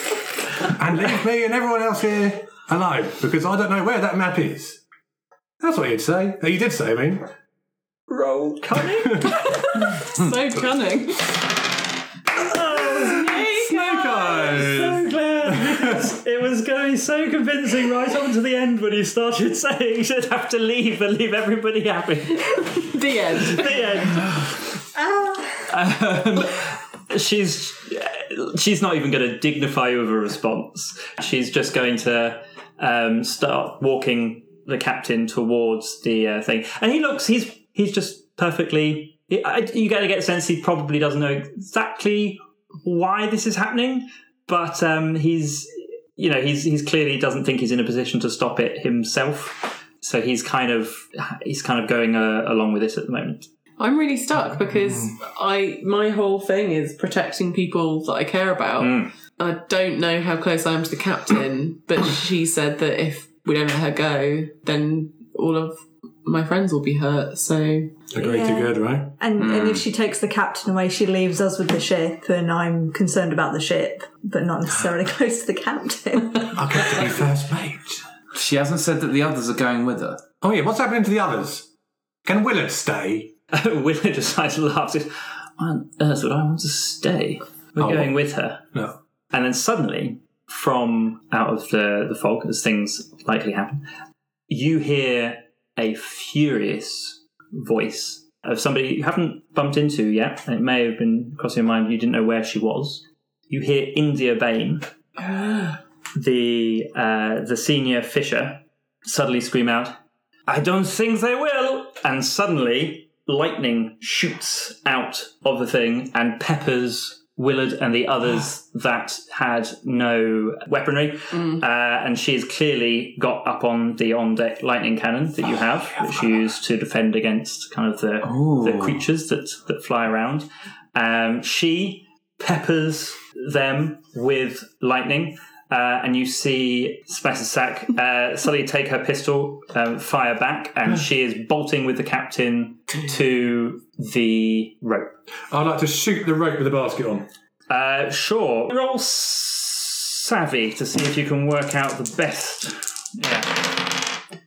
and leave me and everyone else here alone because I don't know where that map is. That's what he'd say. You did say, I mean. Roll cunning? so cunning. Was going so convincing right up to the end when you started saying you'd have to leave and leave everybody happy. The end. the end. Um, she's she's not even going to dignify you with a response. She's just going to um, start walking the captain towards the uh, thing, and he looks. He's he's just perfectly. I, you get to get the sense he probably doesn't know exactly why this is happening, but um, he's you know he's he's clearly doesn't think he's in a position to stop it himself. So he's kind of he's kind of going uh, along with this at the moment. I'm really stuck because I my whole thing is protecting people that I care about. I don't know how close I am to the captain, but she said that if we don't let her go, then all of my friends will be hurt. So A greater Yeah. good, right? And, and if hmm. she takes the captain away, she leaves us with the ship, and I'm concerned about the ship, but not necessarily close to the captain. I get to be first mate. She hasn't said that the others are going with her. Oh, yeah, what's happening to the others? Can Willard stay? Willard decides to laugh. Why on earth would I want to stay? We're Oh. going with her. No. And then suddenly, from out of the, the fog, as things likely happen, you hear a furious voice of somebody you haven't bumped into yet. And it may have been crossing your mind, you didn't know where she was. You hear India Bain, the, uh, the senior fisher, suddenly scream out, I don't think they will! And suddenly, lightning shoots out of the thing and peppers Willard and the others that had no weaponry. Uh, and she's clearly got up on the on deck lightning cannon that you have, which you use to defend against kind of the, the creatures that, that fly around. Um, she peppers them with lightning. Uh, and you see Sack uh, suddenly take her pistol, um, fire back, and she is bolting with the captain to the rope. I'd like to shoot the rope with the basket on. Uh, sure. Roll savvy to see if you can work out the best. Yeah.